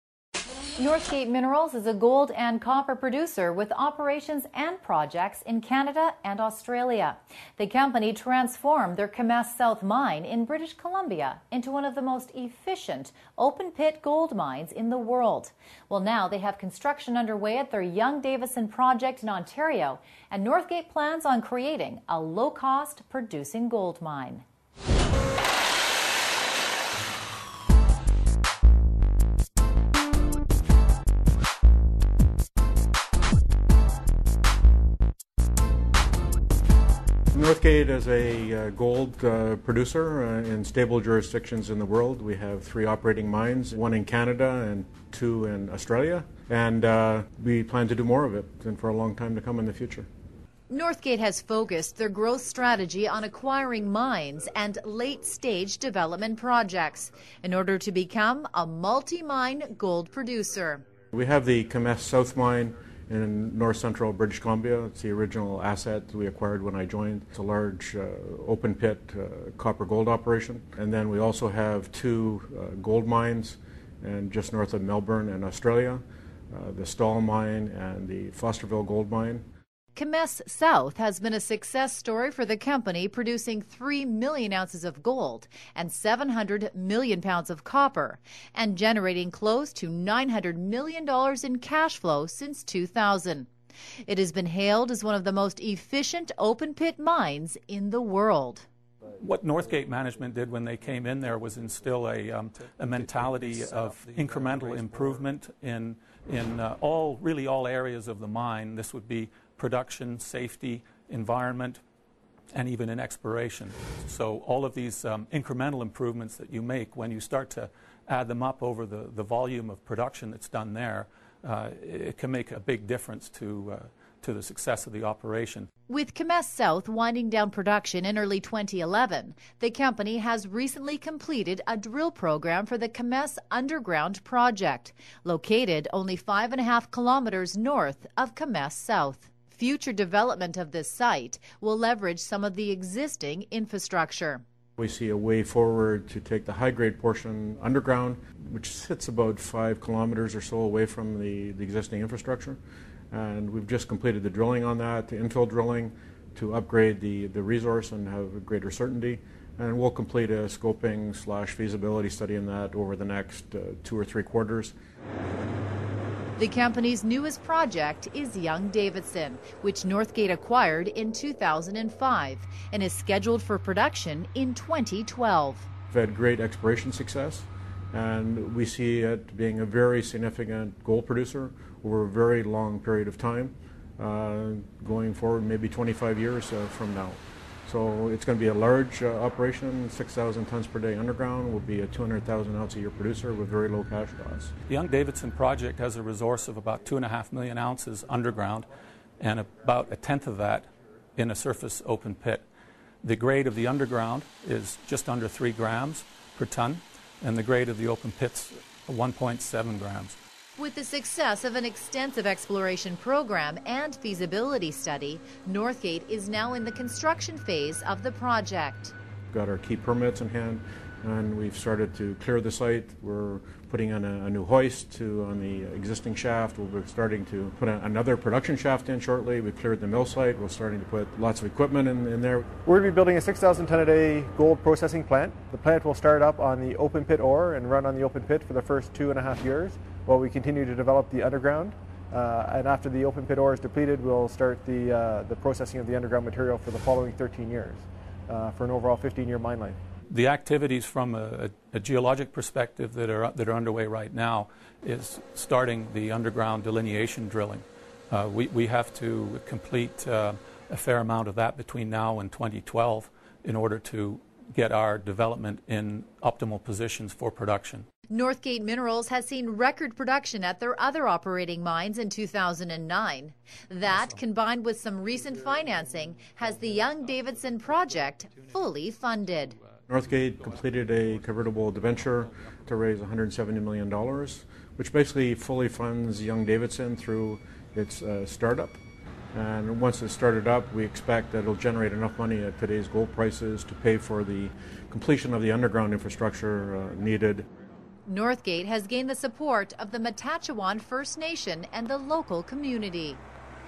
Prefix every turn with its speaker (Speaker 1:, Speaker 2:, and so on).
Speaker 1: Northgate Minerals is a gold and copper producer with operations and projects in Canada and Australia. The company transformed their Kemess South mine in British Columbia into one of the most efficient open pit gold mines in the world. Well, now they have construction underway at their Young Davidson project in Ontario, and Northgate plans on creating a low cost producing gold mine.
Speaker 2: Northgate is a uh, gold uh, producer uh, in stable jurisdictions in the world. We have three operating mines, one in Canada and two in Australia, and uh, we plan to do more of it and for a long time to come in the future.
Speaker 1: Northgate has focused their growth strategy on acquiring mines and late stage development projects in order to become a multi mine gold producer.
Speaker 2: We have the Kemess South mine in north central British Columbia. It's the original asset we acquired when I joined. It's a large uh, open pit uh, copper gold operation. And then we also have two uh, gold mines and just north of Melbourne in Australia, uh, the Stawell mine and the Fosterville gold mine.
Speaker 1: Kemess South has been a success story for the company, producing 3 million ounces of gold and 700 million pounds of copper, and generating close to $900 million in cash flow since 2000. It has been hailed as one of the most efficient open pit mines in the world.
Speaker 3: What Northgate management did when they came in there was instill a, um, a mentality of incremental improvement in, in uh, all, really all areas of the mine. This would be production, safety, environment, and even in exploration. So all of these um, incremental improvements that you make, when you start to add them up over the, the volume of production that's done there, uh, it can make a big difference to, uh, to the success of the operation.
Speaker 1: With Kemess South winding down production in early 2011, the company has recently completed a drill program for the Kemess Underground project, located only five and a half kilometers north of Kemess South. Future development of this site will leverage some of the existing infrastructure.
Speaker 2: We see a way forward to take the high grade portion underground, which sits about five kilometers or so away from the, the existing infrastructure. And we've just completed the drilling on that, the infill drilling to upgrade the, the resource and have greater certainty. And we'll complete a scoping slash feasibility study in that over the next uh, two or three quarters.
Speaker 1: The company's newest project is Young Davidson, which Northgate acquired in 2005 and is scheduled for production in 2012.
Speaker 2: We've had great exploration success, and we see it being a very significant gold producer over a very long period of time, uh, going forward maybe 25 years uh, from now. So it's going to be a large uh, operation, 6,000 tons per day underground, will be a 200,000 ounce a year producer with very low cash costs.
Speaker 3: The Young Davidson project has a resource of about 2.5 million ounces underground and about a tenth of that in a surface open pit. The grade of the underground is just under 3 grams per ton, and the grade of the open pits 1.7 grams.
Speaker 1: With the success of an extensive exploration program and feasibility study, Northgate is now in the construction phase of the project.
Speaker 2: We've got our key permits in hand and we've started to clear the site. We're putting on a, a new hoist to on the existing shaft. We'll be starting to put a, another production shaft in shortly. We've cleared the mill site. We're starting to put lots of equipment in, in there.
Speaker 4: We're going to be building a 6,000 ton a day gold processing plant. The plant will start up on the open pit ore and run on the open pit for the first two and a half years while we continue to develop the underground. Uh, and after the open pit ore is depleted, we'll start the, uh, the processing of the underground material for the following 13 years uh, for an overall 15 year mine life.
Speaker 3: The activities from a, a, geologic perspective that are, that are underway right now is starting the underground delineation drilling. Uh, we, we have to complete uh, a fair amount of that between now and 2012 in order to get our development in optimal positions for production.
Speaker 1: Northgate Minerals has seen record production at their other operating mines in 2009. That, combined with some recent financing, has the Young Davidson project fully funded.
Speaker 2: Northgate completed a convertible debenture to raise $170 million, which basically fully funds Young Davidson through its uh, startup. And once it's started up, we expect that it'll generate enough money at today's gold prices to pay for the completion of the underground infrastructure uh, needed.
Speaker 1: Northgate has gained the support of the Matachewan First Nation and the local community.